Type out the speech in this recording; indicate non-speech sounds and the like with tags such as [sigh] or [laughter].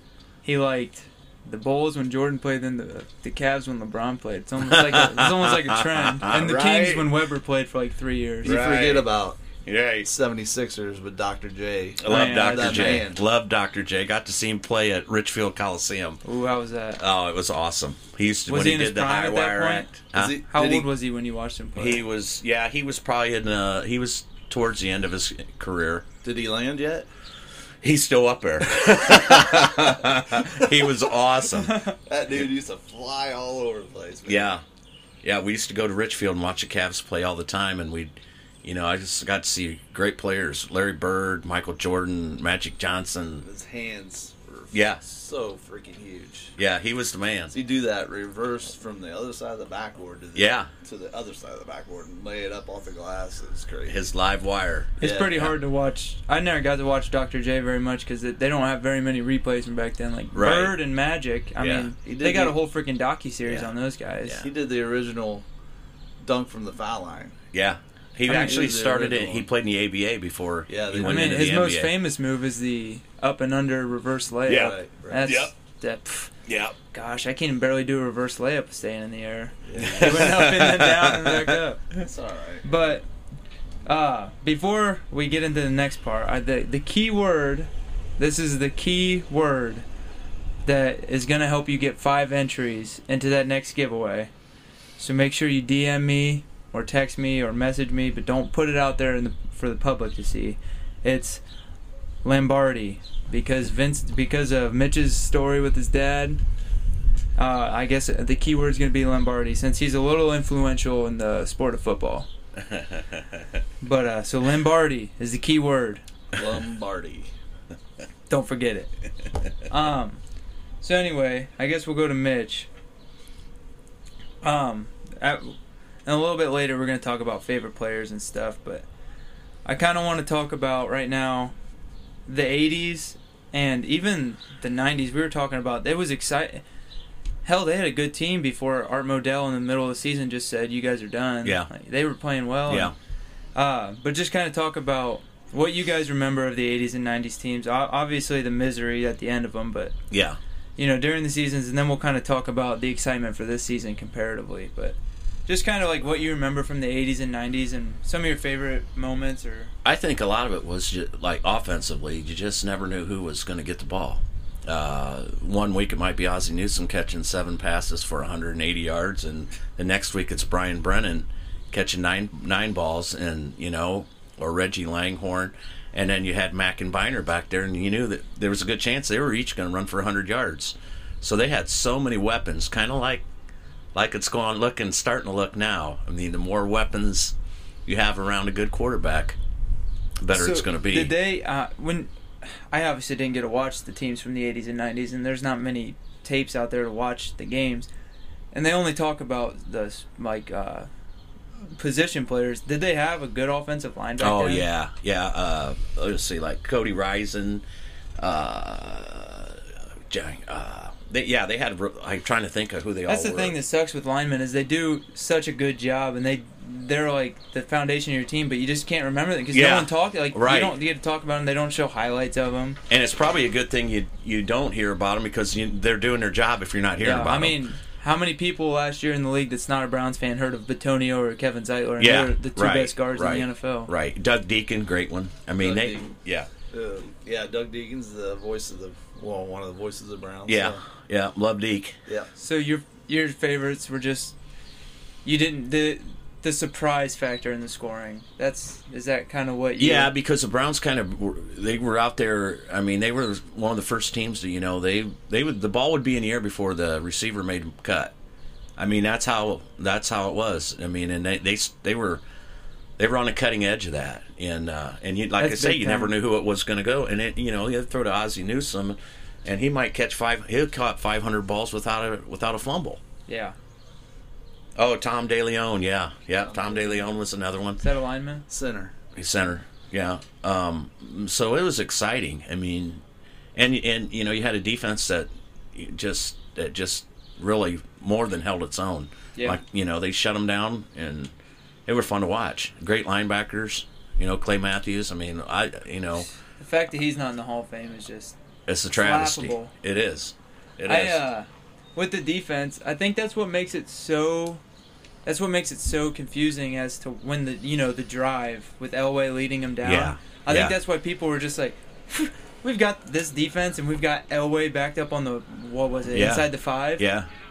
he liked the Bulls when Jordan played, then the the Cavs when LeBron played. It's almost like a, it's almost like a trend, and the Right. Kings when Webber played for like three years. You Right. forget about Yeah, 76ers with Dr. J. I love Man, Dr. that J. man. Love Dr. J. Got to see him play at Richfield Coliseum. Ooh, how was that? Oh, it was awesome. He used to Was when he he, in his did the prime high at that wire point? act. Is Huh? he- How did old he- was he when you watched him play? He was yeah, he was probably in uh he was towards the end of his career. Did he land yet? He's still up there. [laughs] he was awesome. That dude used to fly all over the place. man. Yeah. Yeah, we used to go to Richfield and watch the Cavs play all the time and we'd you know, I just got to see great players. Larry Bird, Michael Jordan, Magic Johnson. His hands were Yeah. so freaking huge. Yeah, he was the man. So you do that reverse from the other side of the backboard to the, Yeah. to the other side of the backboard and lay it up off the glass. It's crazy. His live wire. It's Yeah, pretty yeah. hard to watch. I never got to watch Dr. J very much because they don't have very many replays from back then. Like Right. Bird and Magic. I Yeah. mean, He they did got get- a whole freaking docu series Yeah. on those guys. Yeah. he did the original dunk from the foul line. Yeah. He I mean, actually he was the started it. original He one. played in the ABA before. Yeah, he they- I went mean, into his the most NBA. famous move is the up and under reverse layup. Yeah. Right, right. That's Yep. that. pff, Yeah, gosh, I can barely do a reverse layup staying in the [laughs] air. Yeah, It went up and then down and back up. it's all right. But uh, before we get into the next part, I, the the key word, this is the key word that is gonna help you get five entries into that next giveaway. So make sure you DM me or text me or message me, but don't put it out there in the, for the public to see. It's Lombardi because Vince because of Mitch's story with his dad. Uh, I guess the key word is going to be Lombardi since he's a little influential in the sport of football. But uh, so Lombardi is the key word. Lombardi. Don't forget [laughs] it. Um, so anyway, I guess we'll go to Mitch. Um, at, and a little bit later we're gonna talk about favorite players and stuff, but I kind of want to talk about right now the '80s and even the '90s. We were talking about it was exciting. Hell, they had a good team before Art Modell in the middle of the season just said, "You guys are done." Yeah. Like, they were playing well. and yeah. uh, but just kind of talk about what you guys remember of the 80s and 90s teams. O- Obviously, the misery at the end of them, but yeah. you know during the seasons, and then we'll kind of talk about the excitement for this season comparatively. But just kind of like what you remember from the 80s and 90s, and some of your favorite moments, or I think a lot of it was just, like offensively, you just never knew who was going to get the ball. Uh, one week it might be Ozzie Newsome catching seven passes for 180 yards, and the next week it's Brian Brennan catching nine nine balls, and you know, or Reggie Langhorn, and then you had Mack and Biner back there, and you knew that there was a good chance they were each going to run for 100 yards. So they had so many weapons, kind of like like it's going looking starting to look now. I mean, the more weapons you have around a good quarterback, the better it's So, going to be. Did they uh, when I obviously didn't get to watch the teams from the 80s and 90s, and there's not many tapes out there to watch the games, and they only talk about the s- like uh, position players. Did they have a good offensive line? Back oh then? yeah, yeah. Uh, let's see, like Cody Risen. Uh, dang, uh, they, yeah, they had. re- I'm trying to think of who they That's all the were. thing that sucks with linemen is they do such a good job and they they're like the foundation of your team, but you just can't remember them because Yeah. no one talked like Right. you don't get to talk about them. They don't show highlights of them. and it's probably a good thing you you don't hear about them because you, they're doing their job if you're not hearing Yeah, about I 'em. mean, how many people last year in the league that's not a Browns fan heard of Batonio or Kevin Zeitler? And yeah, they're the two right, best guards right, in the NFL. Right, Doug Deacon, great one. I mean, Doug they, Deacon. yeah. Uh, yeah, Doug Deacon's the voice of the well, one of the voices of the Browns. Yeah, so, yeah, love Deke. yeah. So your your favorites were just you didn't the the surprise factor in the scoring. That's is that kind of what? You, Yeah, because the Browns kind of were, they were out there. I mean, they were one of the first teams to you know they they would the ball would be in the air before the receiver made a cut. I mean, that's how that's how it was. I mean, and they they s- they were they were on the cutting edge of that, and uh, and you, like That's I say, big you time. never knew who it was going to go, and it you know you throw to Ozzie Newsome, and he might catch five. He caught five hundred balls without a without a fumble. yeah. Oh, Tom DeLeon, yeah, yeah, Tom DeLeon was another one. Is that a lineman? Center. center. Yeah. Um, so it was exciting. I mean, and and you know you had a defense that just that just really more than held its own. Yeah. Like you know they shut them down and they were fun to watch. Great linebackers. You know Clay Matthews. I mean I you know The fact that he's not in the Hall of Fame is just it's a travesty. Laughable. It is. It uh, I is. uh, with the defense, I think that's what makes it so that's what makes it so confusing as to when the you know the drive with Elway leading him down. Yeah, I yeah. think that's why people were just like, we've got this defense and we've got Elway backed up on the what was it Yeah. inside the five? Yeah.